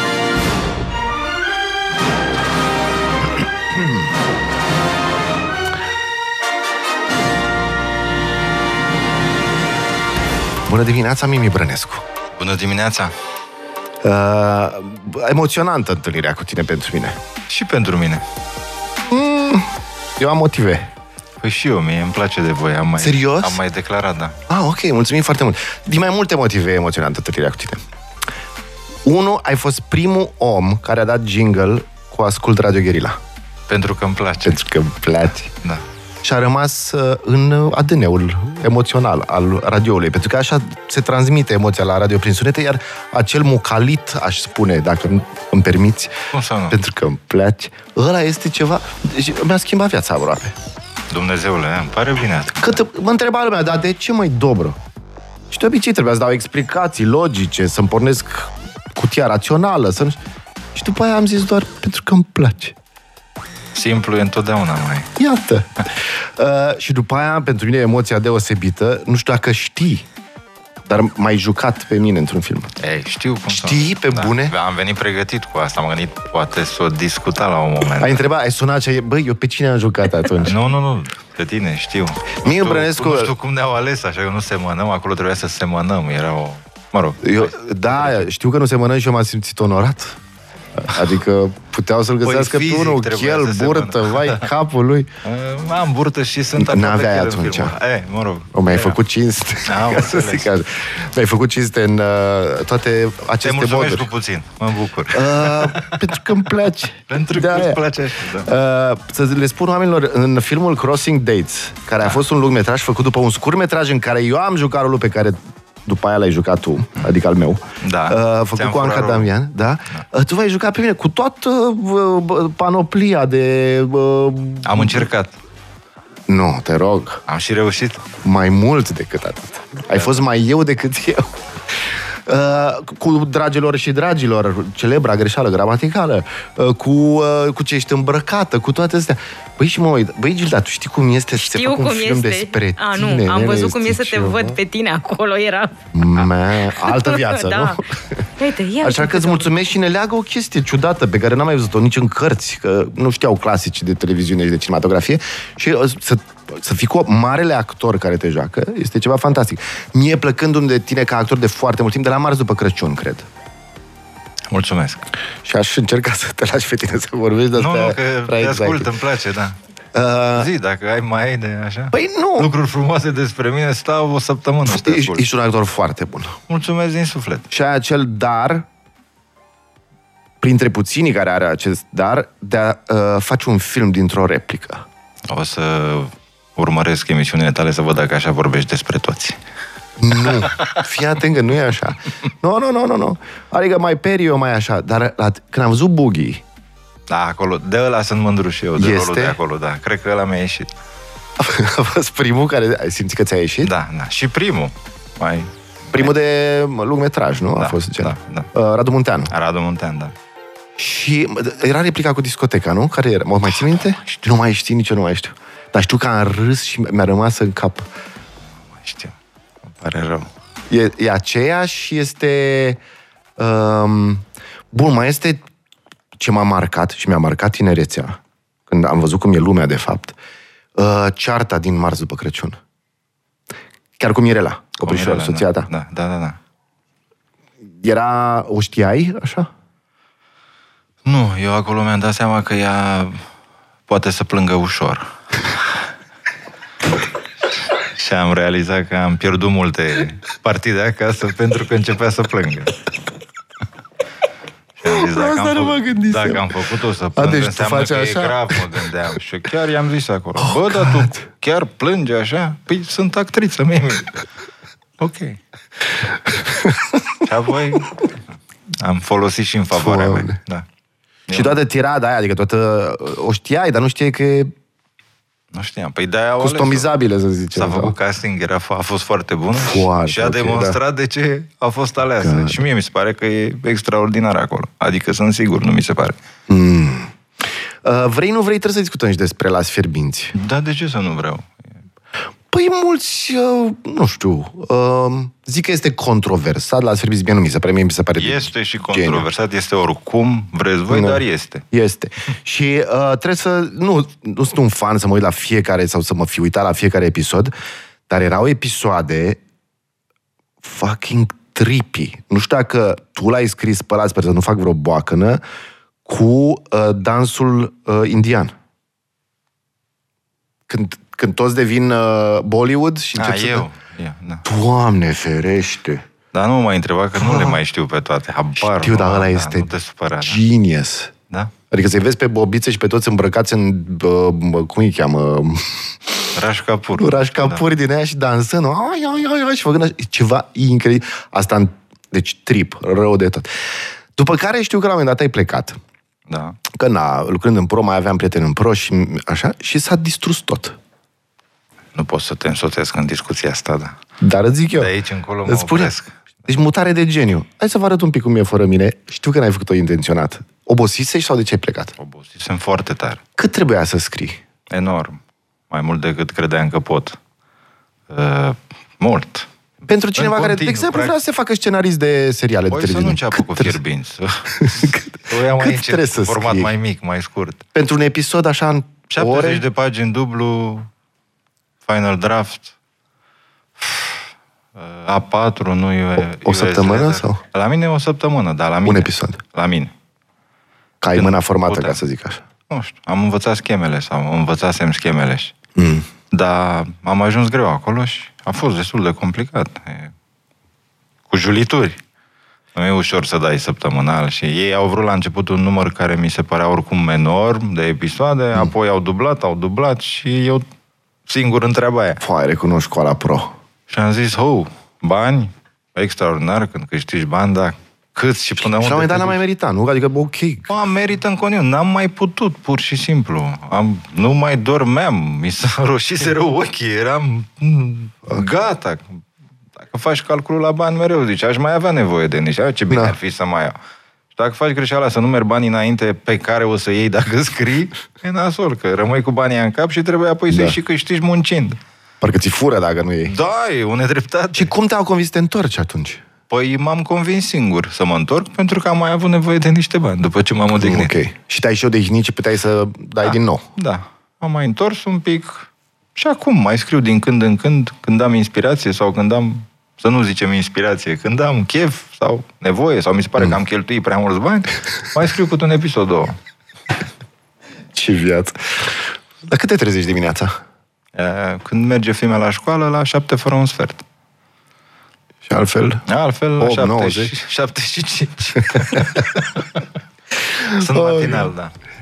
Bună dimineața, Mimi Brănescu! Bună dimineața! Uh, emoționantă întâlnirea cu tine pentru mine. Și pentru mine. Mm, eu am motive. Păi și eu, mie îmi place de voi. Am mai, Serios? Am mai declarat, da. Ah, ok, mulțumim foarte mult. Din mai multe motive e emoționantă întâlnirea cu tine. Unu, ai fost primul om care a dat jingle cu Ascult Radio Guerilla. Pentru că îmi place. Pentru că îmi place. Da. Și a rămas uh, în ADN-ul emoțional al radioului, pentru că așa se transmite emoția la radio prin sunete, iar acel mucalit, aș spune, dacă îmi- îmi permiți, Cum să nu? pentru că îmi place, ăla este ceva... Deci mi-a schimbat viața aproape. Dumnezeule, îmi pare bine atunci. Cât mă întreba lumea, dar de ce mai dobră? Și de obicei trebuia să dau explicații logice, să-mi pornesc cutia rațională, să Și după aia am zis doar pentru că îmi place. Simplu e întotdeauna mai. Iată. uh, și după aia, pentru mine, e emoția deosebită, nu știu dacă știi, dar m-ai jucat pe mine într-un film. Ei, știu cum să nu. Știi, pe da. bune? Am venit pregătit cu asta. Am gândit, poate să o discuta la un moment. Ai întrebat, ai sunat și ai... Băi, eu pe cine am jucat atunci? Nu, nu, nu, pe tine, știu. Mie Tu- Brănescu- Nu știu cum ne-au ales, așa că nu semănăm, acolo trebuia să semănăm, era o... Mă rog, Eu, da, știu că nu se mănâncă și eu m-am simțit onorat. Adică puteau să-l găsească pe Păi fizic unul, trebuia chel, să se burtă, mână. vai, capul lui. uh, am burtă și sunt aproape N-aveai chel în atunci. filmul ăla. E, mă rog. O, mi-ai era. făcut cinste, Am ca să înțeles. zic așa. Mi-ai făcut cinste în uh, toate Te aceste mulțumesc moduri. cu puțin, mă bucur. Uh, pentru că îmi place. Pentru că De-aia. îți place așa, da. Uh, să le spun oamenilor, în filmul Crossing Dates, care a Da. fost un lungmetraj făcut după un scurtmetraj în care eu am jucat rolul pe care după aia l-ai jucat tu, adică al meu, Da. uh, făcut Ți-am cu Anca furat rolul. Damian, da? Uh, tu v-ai jucat pe mine cu toată uh, b- panoplia de... Uh, Am încercat, nu, te rog, am și reușit. mai mult decât atât. Ai fost mai eu decât eu. Uh, cu dragilor și dragilor, celebra greșeală gramaticală, uh, cu, uh, cu ce ești îmbrăcată, cu toate astea. Băi, și mă uit, băi, Gilda, tu știi cum este să te Știu fac un cum film este. despre A, nu, tine? am nene, văzut cum e este să te ceva? văd pe tine acolo, era... Mă, altă viață, da. nu? Uite, ia Așa că îți mulțumesc și ne leagă o chestie ciudată pe care n-am mai văzut-o nici în cărți, că nu știau clasici de televiziune și de cinematografie și uh, să, să fii cu marele actor care te joacă este ceva fantastic. Mie plăcându-mi de tine ca actor de foarte mult timp, de la marți după Crăciun, cred. Mulțumesc. Și aș încerca să te lași pe tine să vorbești de Nu, astea nu, că prea exact. te exacte. ascult, îmi place, da. Uh, Zi, dacă ai mai ai de așa. Păi nu. Lucruri frumoase despre mine, stau o săptămână și te ești, ascult. ești un actor foarte bun. Mulțumesc din suflet. Și ai acel dar, printre puținii care are acest dar, de a uh, face un film dintr-o replică. O să urmăresc emisiunile tale să văd dacă așa vorbești despre toți. Nu, fii atent că nu e așa. Nu, nu, nu, nu, nu. Adică mai perio, mai așa. Dar la, când am văzut Boogie, Da, acolo. De ăla sunt mândru și eu, de Este? rolul de acolo, da. Cred că ăla mi-a ieșit. a fost primul care ai simțit că ți-a ieșit? Da, da. Și primul. Mai... Primul de lungmetraj, nu? a Da, fost gen. da, da. Uh, Radu Munteanu. Radu Muntean, da. Și mă, era replica cu discoteca, nu? Care era? Mă mai ții minte? Ah, Nu mai știu, nici eu nu mai știu. Dar știu că am râs și mi-a rămas în cap. Mai știu. Îmi pare rău. E, e aceeași și este... Um, bun, mai este ce m-a marcat și mi-a marcat tinerețea, când am văzut cum e lumea, de fapt, uh, cearta din marți după Crăciun. Chiar cu Mirela, coprișoară, Mirela, soția da. ta. Da, da, da, da. Era, o știai, așa? Nu, eu acolo mi-am dat seama că ea poate să plângă ușor. și am realizat că am pierdut multe partide acasă pentru că începea să plângă. Și am zis, La dacă, asta am nu mă făcut, gândisem. dacă am făcut-o să plângă, deci tu înseamnă faci că așa? e grav, mă gândeam. Și chiar i-am zis acolo, oh, bă, dar tu chiar plângi așa? Păi sunt actriță, mie. Ok. și apoi am folosit și în favoarea mea. Doamne. Da. Și toată tirada aia, adică toată... O știai, dar nu știai că e Nu știam. Păi de-aia au ales-o. customizabilă, să zicem. S-a sau- făcut casting, era, a fost foarte bun Foarte, și a ok, da. demonstrat de ce a fost aleasă. Și mie mi se pare că e extraordinar acolo. Adică sunt sigur, nu mi se pare. Uh, vrei, nu vrei, trebuie să discutăm și despre las fierbinți. Dar de ce să nu vreau? Păi mulți, uh, nu știu, uh, zic că este controversat la serviciu, bine nu mi se pare, mie mi se pare... de Este și geniu. controversat, este oricum vreți voi, Nu. dar este. Este. Și uh, trebuie să... Nu, nu sunt un fan să mă uit la fiecare sau să mă fi uitat la fiecare episod, dar erau episoade fucking trippy. Nu știu dacă tu l-ai scris pe ăla, sper să nu fac vreo boacănă, cu uh, dansul uh, indian. Când, când toți devin uh, Bollywood și A, încep să... Ah, eu. eu da. Doamne ferește! Dar nu mă mai întreba că nu le mai știu pe toate. Habar Știu, nu dar am, ăla da, este Nu te supăra, da. genius. da? Adică să-i vezi pe bobițe și pe toți îmbrăcați în, uh, mă, cum îi cheamă, Raș Capur. Raș capuri da. din aia și dansând, ai, ai, ai, ai, și făcând așa, e ceva incredibil. Asta, în- deci trip, rău de tot. După care știu că la un moment dat ai plecat. Da. da. Că na, lucrând în pro, mai aveam prieteni în pro și așa, și s-a distrus tot. Nu pot să te însoțesc în discuția asta, da. Dar îți zic eu. De aici încolo mă îți spun eu. opresc. Deci mutare de geniu. Hai să vă arăt un pic cum e fără mine. Știu că n-ai făcut-o intenționat. Obosisești sau de ce ai plecat? Obosit. Sunt foarte tare. Cât trebuia să scrii? Enorm. Mai mult decât credeam că pot. Uh, mult. Pentru cineva care, de continuu, exemplu, practic. vrea să se facă scenarist de seriale de Păi să nu televiziune. înceapă Cât cu trebuie să- fierbinți. Să o iau cât mai încet, trebuie să cu format scrii? mai mic, mai scurt. Pentru un episod așa în 70 ore? de pagini dublu, final draft, uh, A4, nu e... O- o săptămână sau? La mine o săptămână, dar la mine. episod. La mine. Ca ai Când mâna formată, putem. ca să zic așa. Nu știu, am învățat schemele sau învățasem schemele și... Mm. Dar am ajuns greu acolo și a fost destul de complicat. E- Cu julituri. Nu e ușor să dai săptămânal și ei au vrut la început un număr care mi se părea oricum enorm de Mm. episoade, apoi au dublat, au dublat și eu singur întreba aia. Foai, recunosc școala pro. Și am zis, ho, bani, extraordinar când câștigi bani, dar cât și și până unde la un moment dat te n-am mai meritat, nu? Adică, ok, Mă, merită în coniu. N-am mai putut, pur și simplu. Am, nu mai dormeam. Mi s-a roșiseră ochii. Eram mm, gata. Dacă faci calculul la bani mereu, zici, aș mai avea nevoie de niște. "Ah, Ce bine Da. ar fi să mai iau. Și dacă faci greșeala să numeri banii înainte pe care o să iei dacă scrii, e nasol, că rămâi cu banii în cap și trebuie apoi să-i Da. și câștigi muncind. parcă ți fură dacă nu e. Da, e o nedreptate. Și cum te-au convins să te întorci atunci? Păi m-am convins singur să mă întorc pentru că am mai avut nevoie de niște bani după ce m-am odihnit. Ok. Și te-ai și eu de hnit și puteai să dai din nou. Da. Am mai întors un pic și acum mai scriu din când în când, când am inspirație sau când am, să nu zicem inspirație, când am chef sau nevoie sau mi se pare Mm. că am cheltuit prea mulți bani, mai scriu câte un episod, două. Ce viață. Dar cât te trezești dimineața? E, Când merge femeia la școală, la șapte fără un sfert. Și altfel? Altfel, la Opt, șapte nouă, și, zece. șapte și cinci. Sunt matinal, da.